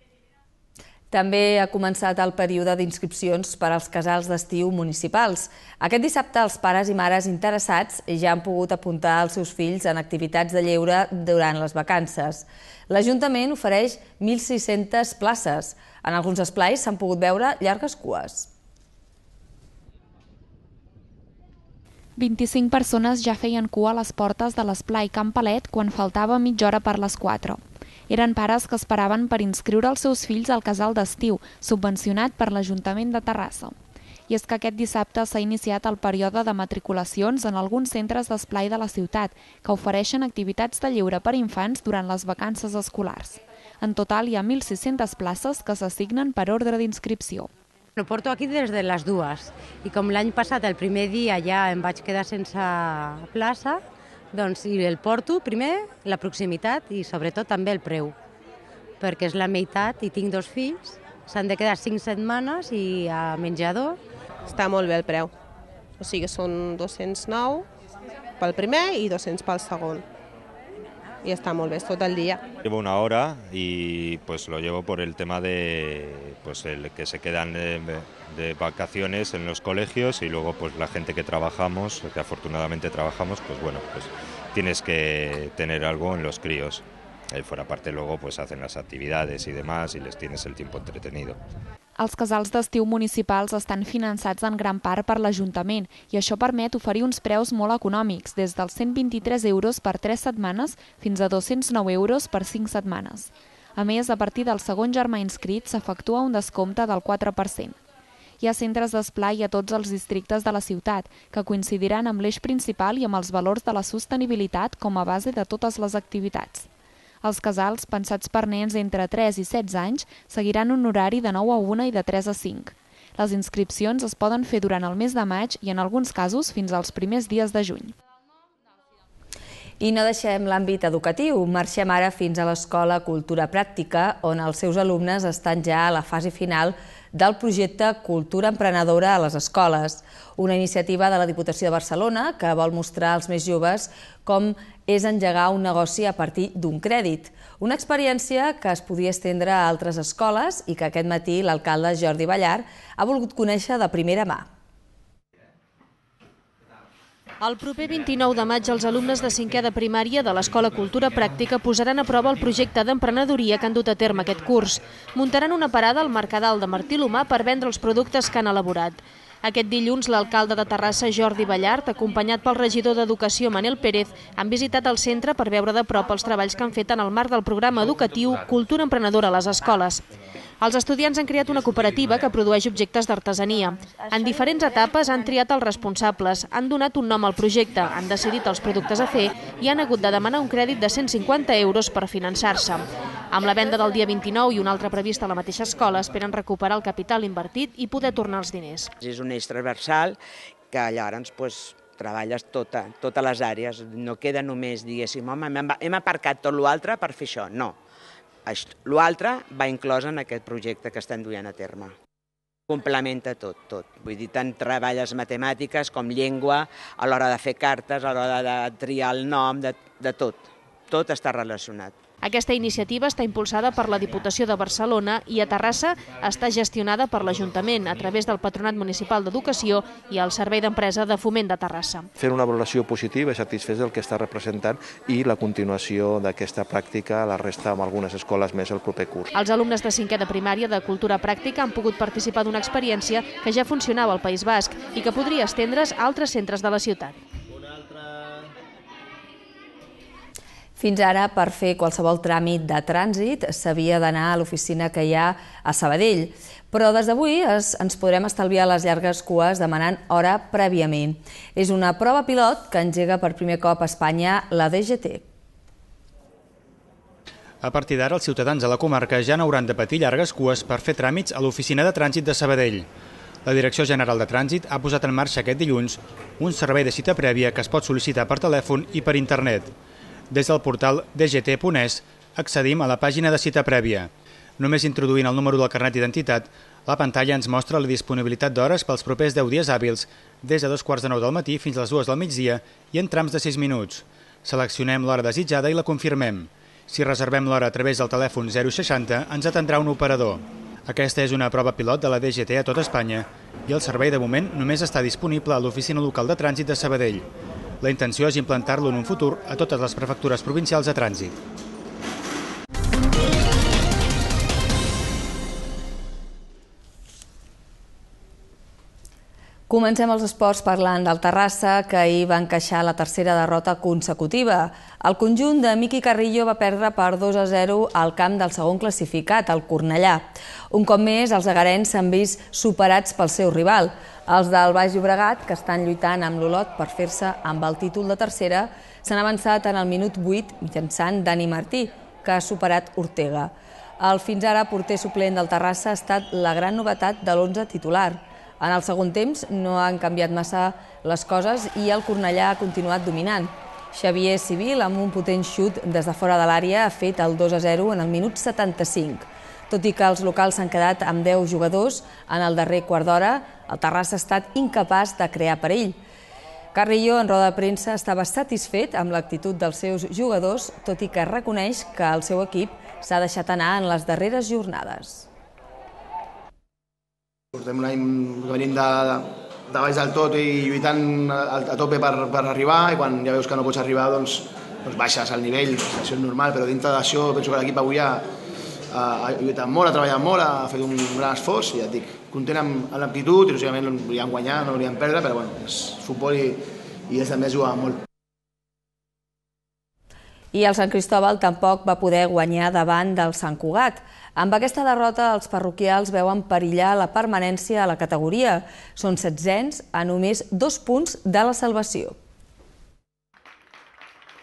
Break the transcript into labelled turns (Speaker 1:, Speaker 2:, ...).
Speaker 1: També ha començat el període d'inscripcions per als casals d'estiu municipals. Aquest dissabte els pares i mares interessats ja han pogut apuntar els seus fills en activitats de lleure durant les vacances. L'Ajuntament ofereix 1.600 places. En alguns esplais s'han pogut veure llargues cues.
Speaker 2: 25 persones ja feien cua a les portes de l'esplai Camp Palet quan faltava mitja hora per les 4. Eren pares que esperaven per inscriure els seus fills al casal d'estiu, subvencionat per l'Ajuntament de Terrassa. I és que aquest dissabte s'ha iniciat el període de matriculacions en alguns centres d'esplai de la ciutat, que ofereixen activitats de lleure per infants durant les vacances escolars. En total hi ha 1.600 places que s'assignen per ordre d'inscripció.
Speaker 3: Lo porto aquí des de les dues i com l'any passat, el primer dia ja em vaig quedar sense plaça, doncs i el porto primer la proximitat i sobretot també el preu, perquè és la meitat i tinc dos fills, s'han de quedar cinc setmanes i a menjador.
Speaker 4: Està molt bé el preu, o sigui són 209 pel primer i 200 pel segon y está muy bien, todo el día.
Speaker 5: Llevo una hora y pues lo llevo por el tema de pues el que se quedan de, de, vacaciones en los colegios y luego pues la gente que trabajamos, que afortunadamente trabajamos, pues bueno, pues tienes que tener algo en los críos. Ahí fuera aparte luego pues hacen las actividades y demás y les tienes el tiempo entretenido.
Speaker 2: Els casals d'estiu municipals estan finançats en gran part per l'Ajuntament i això permet oferir uns preus molt econòmics, des dels 123 euros per 3 setmanes fins a 209 euros per 5 setmanes. A més, a partir del segon germà inscrit s'efectua un descompte del 4%. I hi ha centres d'esplai a tots els districtes de la ciutat, que coincidiran amb l'eix principal i amb els valors de la sostenibilitat com a base de totes les activitats. Els casals, pensats per nens entre 3 i 16 anys, seguiran un horari de 9 a 1 i de 3 a 5. Les inscripcions es poden fer durant el mes de maig i en alguns casos fins als primers dies de juny.
Speaker 1: I no deixem l'àmbit educatiu. Marxem ara fins a l'Escola Cultura Pràctica, on els seus alumnes estan ja a la fase final del projecte Cultura Emprenedora a les escoles, una iniciativa de la Diputació de Barcelona que vol mostrar als més joves com és engegar un negoci a partir d'un crèdit. Una experiència que es podia estendre a altres escoles i que aquest matí l'alcalde Jordi Ballar ha volgut conèixer de primera mà.
Speaker 6: El proper 29 de maig, els alumnes de cinquè de primària de l'Escola Cultura Pràctica posaran a prova el projecte d'emprenedoria que han dut a terme aquest curs. Muntaran una parada al Mercadal de Martí Lomà per vendre els productes que han elaborat. Aquest dilluns, l'alcalde de Terrassa, Jordi Ballart, acompanyat pel regidor d'Educació, Manel Pérez, han visitat el centre per veure de prop els treballs que han fet en el marc del programa educatiu Cultura Emprenedora a les escoles. Els estudiants han creat una cooperativa que produeix objectes d'artesania. En diferents etapes han triat els responsables, han donat un nom al projecte, han decidit els productes a fer i han hagut de demanar un crèdit de 150 euros per finançar-se. Amb la venda del dia 29 i una altra prevista a la mateixa escola, esperen recuperar el capital invertit i poder tornar els diners.
Speaker 7: És un eix transversal que llavors pues, treballes tota, totes les àrees, no queda només, diguéssim, home, hem aparcat tot l'altre per fer això, no L'altre va inclòs en aquest projecte que estem duent a terme. Complementa tot, tot. Vull dir, tant treballes matemàtiques com llengua, a l'hora de fer cartes, a l'hora de triar el nom, de, de tot. Tot està relacionat.
Speaker 6: Aquesta iniciativa està impulsada per la Diputació de Barcelona i a Terrassa està gestionada per l'Ajuntament a través del Patronat Municipal d'Educació i el Servei d'Empresa de Foment de Terrassa.
Speaker 8: Fer una valoració positiva i satisfets del que està representant i la continuació d'aquesta pràctica a la resta amb algunes escoles més el proper curs.
Speaker 6: Els alumnes de cinquè de primària de Cultura Pràctica han pogut participar d'una experiència que ja funcionava al País Basc i que podria estendre's a altres centres de la ciutat.
Speaker 1: Fins ara, per fer qualsevol tràmit de trànsit, s'havia d'anar a l'oficina que hi ha a Sabadell, però des d'avui ens podrem estalviar les llargues cues demanant hora prèviament. És una prova pilot que engega per primer cop a Espanya la DGT.
Speaker 9: A partir d'ara, els ciutadans de la comarca ja no hauran de patir llargues cues per fer tràmits a l'oficina de trànsit de Sabadell. La Direcció General de Trànsit ha posat en marxa aquest dilluns un servei de cita prèvia que es pot sol·licitar per telèfon i per internet. Des del portal dgt.es accedim a la pàgina de cita prèvia. Només introduint el número del carnet d'identitat, la pantalla ens mostra la disponibilitat d'hores pels propers 10 dies hàbils, des de dos quarts de nou del matí fins a les dues del migdia i en trams de 6 minuts. Seleccionem l'hora desitjada i la confirmem. Si reservem l'hora a través del telèfon 060, ens atendrà un operador. Aquesta és una prova pilot de la DGT a tot Espanya i el servei de moment només està disponible a l'oficina local de trànsit de Sabadell. La intenció és implantar-lo en un futur a totes les prefectures provincials de trànsit.
Speaker 1: Comencem els esports parlant del Terrassa, que ahir va encaixar la tercera derrota consecutiva. El conjunt de Miqui Carrillo va perdre per 2 a 0 al camp del segon classificat, el Cornellà. Un cop més, els agarens s'han vist superats pel seu rival. Els del Baix Llobregat, que estan lluitant amb l'Olot per fer-se amb el títol de tercera, s'han avançat en el minut 8 mitjançant Dani Martí, que ha superat Ortega. El fins ara porter suplent del Terrassa ha estat la gran novetat de l'11 titular. En el segon temps no han canviat massa les coses i el Cornellà ha continuat dominant. Xavier Civil, amb un potent xut des de fora de l'àrea, ha fet el 2 a 0 en el minut 75. Tot i que els locals s'han quedat amb 10 jugadors en el darrer quart d'hora, el Terrassa ha estat incapaç de crear perill. Carrillo, en roda de premsa, estava satisfet amb l'actitud dels seus jugadors, tot i que reconeix que el seu equip s'ha deixat anar en les darreres jornades.
Speaker 10: Portem any venim de, de baix del tot i lluitant a, a tope per, per arribar i quan ja veus que no pots arribar doncs, doncs baixes al nivell, això és normal, però dintre d'això penso que l'equip avui ha, ha lluitat molt, ha treballat molt, ha fet un gran esforç i ja et dic, content amb, amb l'aptitud i lògicament no volíem guanyar, no volíem perdre, però bueno, és futbol i, i és també jugar molt.
Speaker 1: I el Sant Cristóbal tampoc va poder guanyar davant del Sant Cugat. Amb aquesta derrota, els parroquials veuen perillar la permanència a la categoria. Són setzents a només dos punts de la salvació.